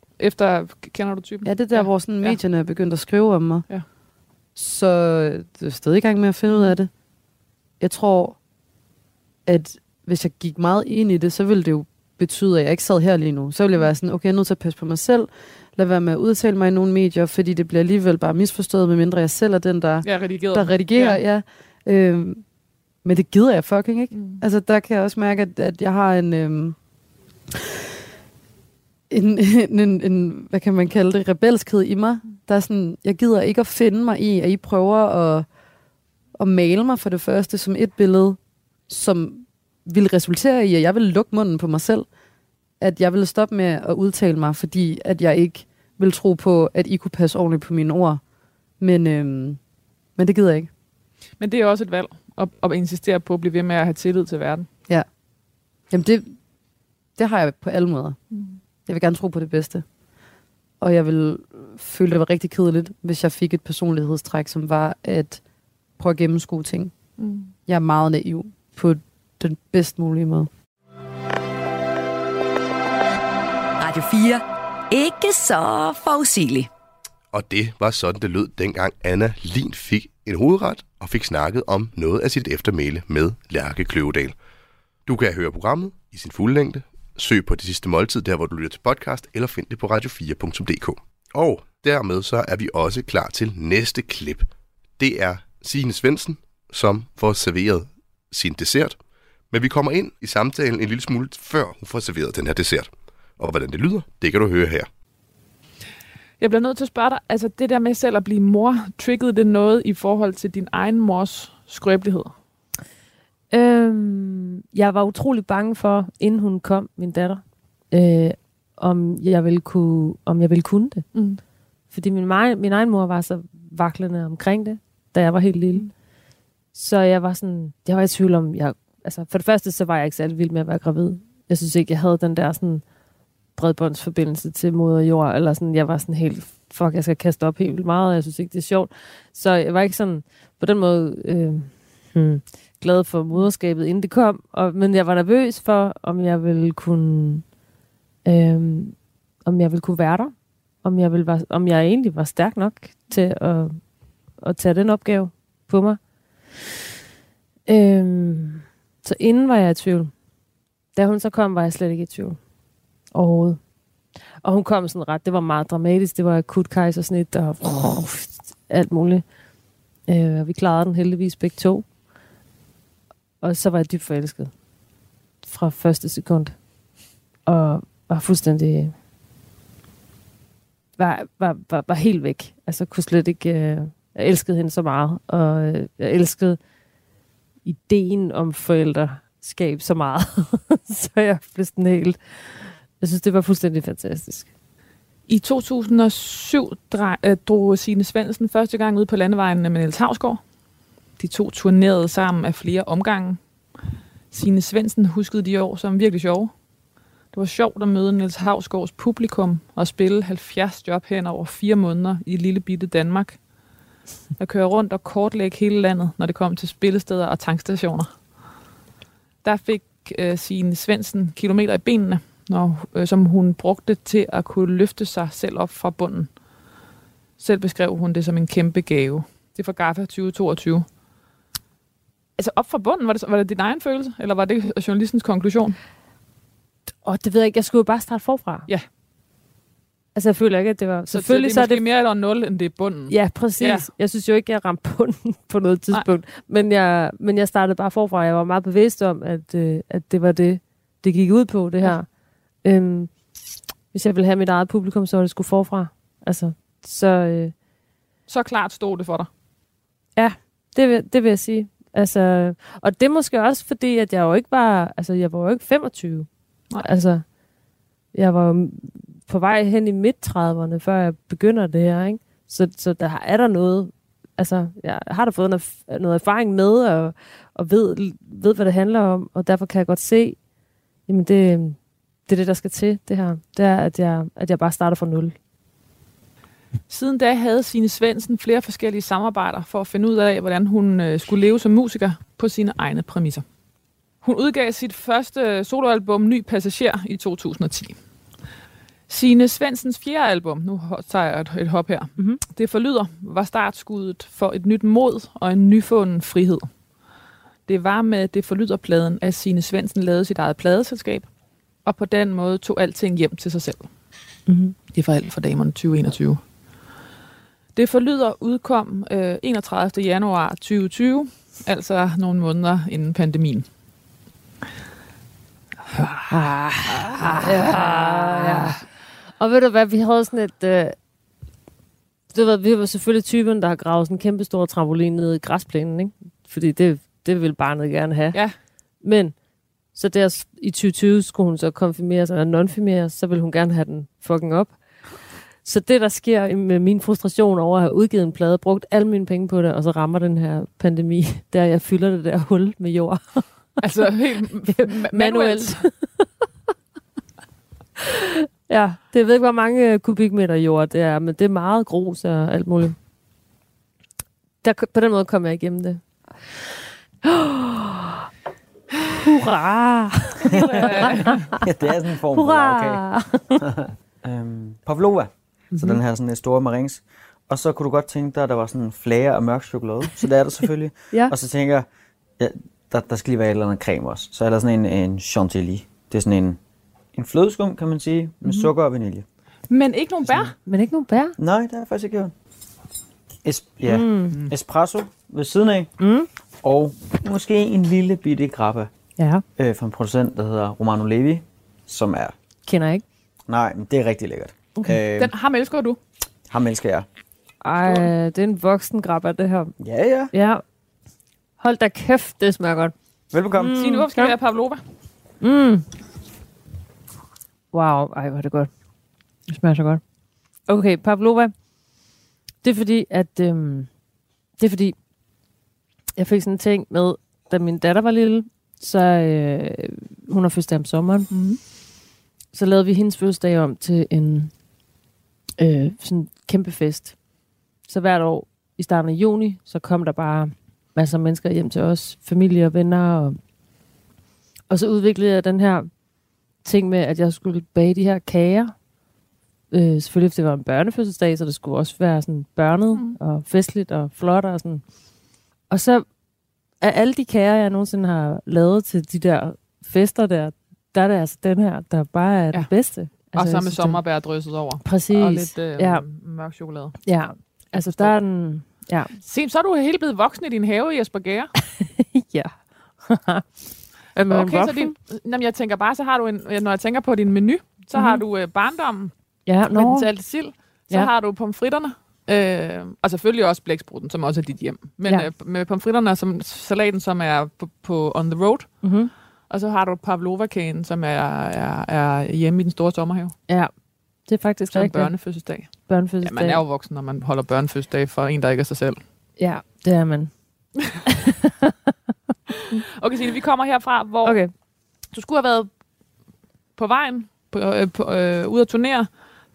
Efter, kender du typen? Ja, det er der, Ja. ja. hvor sådan Ja. medierne er begyndt at skrive om mig. Ja. Så øh, jeg er stadig i gang med at finde ud af det. Jeg tror, at hvis jeg gik meget ind i det, så ville det jo betyde, at jeg ikke sad her lige nu. Så ville jeg være sådan, okay, jeg er nødt til at passe på mig selv. Lad være med at udtale mig i nogle medier, fordi det bliver alligevel bare misforstået, medmindre jeg selv er den, der Ja, redigeret. der redigerer, ja. ja. Øhm, men det gider jeg fucking ikke. Mm. Altså, der kan jeg også mærke, at, at jeg har en, øhm, en, en, en, en, hvad kan man kalde det, rebelskhed i mig. Der er sådan, jeg gider ikke at finde mig i, at I prøver at, at male mig for det første som et billede, som vil resultere i, at jeg vil lukke munden på mig selv. At jeg vil stoppe med at udtale mig, fordi at jeg ikke vil tro på, at I kunne passe ordentligt på mine ord. Men, øhm, men det gider jeg ikke. Men det er også et valg at, at insistere på at blive ved med at have tillid til verden. Ja. Jamen det, det har jeg på alle måder. Mm. Jeg vil gerne tro på det bedste. Og jeg vil føle, det var rigtig kedeligt, hvis jeg fik et personlighedstræk, som var at prøve at gennemskue ting. Mm. Jeg er meget naiv på den bedst mulige måde. Radio 4 ikke så forudsigelig. Og det var sådan, det lød, dengang Anna Lin fik en hovedret og fik snakket om noget af sit eftermæle med Lærke Kløvedal. Du kan høre programmet i sin fulde længde. Søg på det sidste måltid, der hvor du lytter til podcast, eller find det på radio4.dk. Og dermed så er vi også klar til næste klip. Det er Signe Svendsen, som får serveret sin dessert. Men vi kommer ind i samtalen en lille smule før hun får serveret den her dessert. Og hvordan det lyder, det kan du høre her. Jeg bliver nødt til at spørge dig, altså det der med selv at blive mor, triggede det noget i forhold til din egen mors skrøbelighed? Øhm, jeg var utrolig bange for, inden hun kom, min datter, øh, om jeg ville kunne, om jeg ville kunne det. Mm. Fordi min, min, egen mor var så vaklende omkring det, da jeg var helt lille. Så jeg var sådan, jeg var i tvivl om, jeg, altså for det første, så var jeg ikke særlig vild med at være gravid. Jeg synes ikke, jeg havde den der sådan bredbåndsforbindelse til moder jord, eller sådan, jeg var sådan helt, fuck, jeg skal kaste op helt vildt meget, og jeg synes ikke, det er sjovt. Så jeg var ikke sådan, på den måde, øh, hmm, glad for moderskabet, inden det kom, og, men jeg var nervøs for, om jeg ville kunne, øh, om jeg ville kunne være der, om jeg, ville, om jeg egentlig var stærk nok til at, at tage den opgave på mig. Øh, så inden var jeg i tvivl. Da hun så kom, var jeg slet ikke i tvivl. Overhovedet. Og hun kom sådan ret, det var meget dramatisk. Det var akut kejsersnit og uh, alt muligt. Øh, vi klarede den heldigvis begge to. Og så var jeg dybt forelsket. Fra første sekund. Og var fuldstændig... Var, var, var, var helt væk. Altså kunne slet ikke... Øh, jeg elskede hende så meget. Og øh, jeg elskede ideen om forældreskab så meget. så jeg blev sådan helt... Jeg synes, det var fuldstændig fantastisk. I 2007 øh, drog Signe Svendsen første gang ud på landevejen med Niels Havsgaard. De to turnerede sammen af flere omgange. Signe Svendsen huskede de år som virkelig sjove. Det var sjovt at møde Niels Havsgaards publikum og spille 70 job hen over fire måneder i lille bitte Danmark. At køre rundt og kortlægge hele landet, når det kom til spillesteder og tankstationer. Der fik øh, Signe Svendsen kilometer i benene, når, øh, som hun brugte til at kunne løfte sig selv op fra bunden. Selv beskrev hun det som en kæmpe gave. Det er fra GAFA 2022. Altså op fra bunden, var det, var det din egen følelse, eller var det journalistens konklusion? Og det ved jeg ikke, jeg skulle jo bare starte forfra. Ja. Altså, jeg føler ikke, at det var... Så selvfølgelig så er det, er det mere eller nul, end det er bunden. Ja, præcis. Ja. Jeg synes jo ikke, jeg ramte bunden på noget tidspunkt. Men jeg, men jeg startede bare forfra. Jeg var meget bevidst om, at, øh, at det var det, det gik ud på, det her. Ja. Øhm, hvis jeg ville have mit eget publikum, så var det skulle forfra. Altså, så... Øh, så klart stod det for dig. Ja, det vil, det vil jeg sige. Altså, og det er måske også fordi, at jeg jo ikke var... Altså, jeg var jo ikke 25. Nej. Altså, jeg var jo på vej hen i midt-30'erne, før jeg begynder det her, ikke? Så, så der er der noget, altså, jeg har da fået noget, noget erfaring med, og, og ved, ved, hvad det handler om, og derfor kan jeg godt se, jamen det, det er det, der skal til, det her. Det er, at jeg, at jeg bare starter fra nul. Siden da havde Signe Svendsen flere forskellige samarbejder for at finde ud af, hvordan hun øh, skulle leve som musiker på sine egne præmisser. Hun udgav sit første soloalbum Ny Passager i 2010. Sine Svensens fjerde album, nu tager jeg et, et hop her, mm-hmm. det forlyder, var startskuddet for et nyt mod og en nyfunden frihed. Det var med det forlyderpladen, at Sine Svendsen lavede sit eget pladeselskab, og på den måde tog alting hjem til sig selv. Mm-hmm. Det er for alt for damerne 2021. Det forlyder udkom øh, 31. januar 2020, altså nogle måneder inden pandemien. Ah, ah, ja. Og ved du hvad, vi havde sådan et... Øh, det var, vi var selvfølgelig typen, der har gravet sådan en kæmpe stor trampolin ned i græsplænen, ikke? Fordi det, det vil barnet gerne have. Ja. Men så der i 2020 skulle hun så konfirmeres eller nonfirmeres, så vil hun gerne have den fucking op. Så det, der sker med min frustration over at have udgivet en plade, brugt alle mine penge på det, og så rammer den her pandemi, der jeg fylder det der hul med jord. altså helt manuelt. ja, det ved ikke, hvor mange kubikmeter jord det er, men det er meget grus og alt muligt. Der, på den måde kom jeg igennem det. Hurra! ja, det er sådan en form for lavkage. Hurra! Øhm, Pavlova, mm-hmm. så den her sådan en store marings. Og så kunne du godt tænke dig, at der var sådan en flager af mørk chokolade. Så det er der selvfølgelig. Ja. Og så tænker jeg, ja, der, der skal lige være et eller andet creme også. Så er der sådan en, en chantilly. Det er sådan en, en flødeskum, kan man sige, med mm-hmm. sukker og vanilje. Men ikke nogen bær. Men ikke nogen bær. Nej, det har jeg faktisk ikke gjort. Es- ja. mm. Espresso ved siden af. Mm. Og måske en lille bitte grappa Ja, øh, fra en producent, der hedder Romano Levi, som er... kender jeg ikke. Nej, men det er rigtig lækkert. Okay. Øh, Den, ham elsker du. ham elsker jeg. Ej, det er en voksen grabber, det her. Ja, ja. Ja. Hold da kæft, det smager godt. Velbekomme. Mm. Signe, hvorfor skal vi have Pavlova? Mm. Wow, ej, hvor er det godt. Det smager så godt. Okay, Pavlova. Det er fordi, at... Øhm, det er fordi, jeg fik sådan en ting med, da min datter var lille, så øh, hun har fødselsdag om sommeren. Mm. Så lavede vi hendes fødselsdag om til en øh, sådan kæmpe fest. Så hvert år i starten af juni, så kom der bare masser af mennesker hjem til os, familie og venner. Og, og så udviklede jeg den her ting med, at jeg skulle bage de her kager. Øh, selvfølgelig, fordi det var en børnefødselsdag, så det skulle også være sådan børnet Mm. og festligt og flot og sådan. Og så af alle de kager, jeg nogensinde har lavet til de der fester der, der er det altså den her, der bare er ja. den Ja. bedste. Og Altså, så jeg med den- sommerbær drysset over. Præcis. Og lidt øh, ja, mørk chokolade. ja. Altså, der er den... Ja. Se, så er du helt blevet voksen i din have, Jesper Gære. ja. Okay, så din, jamen, jeg tænker bare, så har du en, når jeg tænker på din menu, så Mhm. har du øh, barndommen Ja, med den sild, så Ja. har du pomfritterne, øh, og selvfølgelig også blæksprutten, som også er dit hjem. Men Ja. ja. øh, med pomfritterne som salaten, som er på, på on the road, Mm-hmm. og så har du pavlova-kagen, som er, er, er hjemme i den store sommerhave, Ja, det er faktisk som rigtigt. børnefødselsdag. Ja, Børnefødselsdag. man er jo voksen, når man holder børnefødselsdag for en, der ikke er sig selv. Ja, det er man. Okay, Signe, vi kommer herfra, hvor Okay. du skulle have været på vejen, på, øh, på, øh, ude at turnere.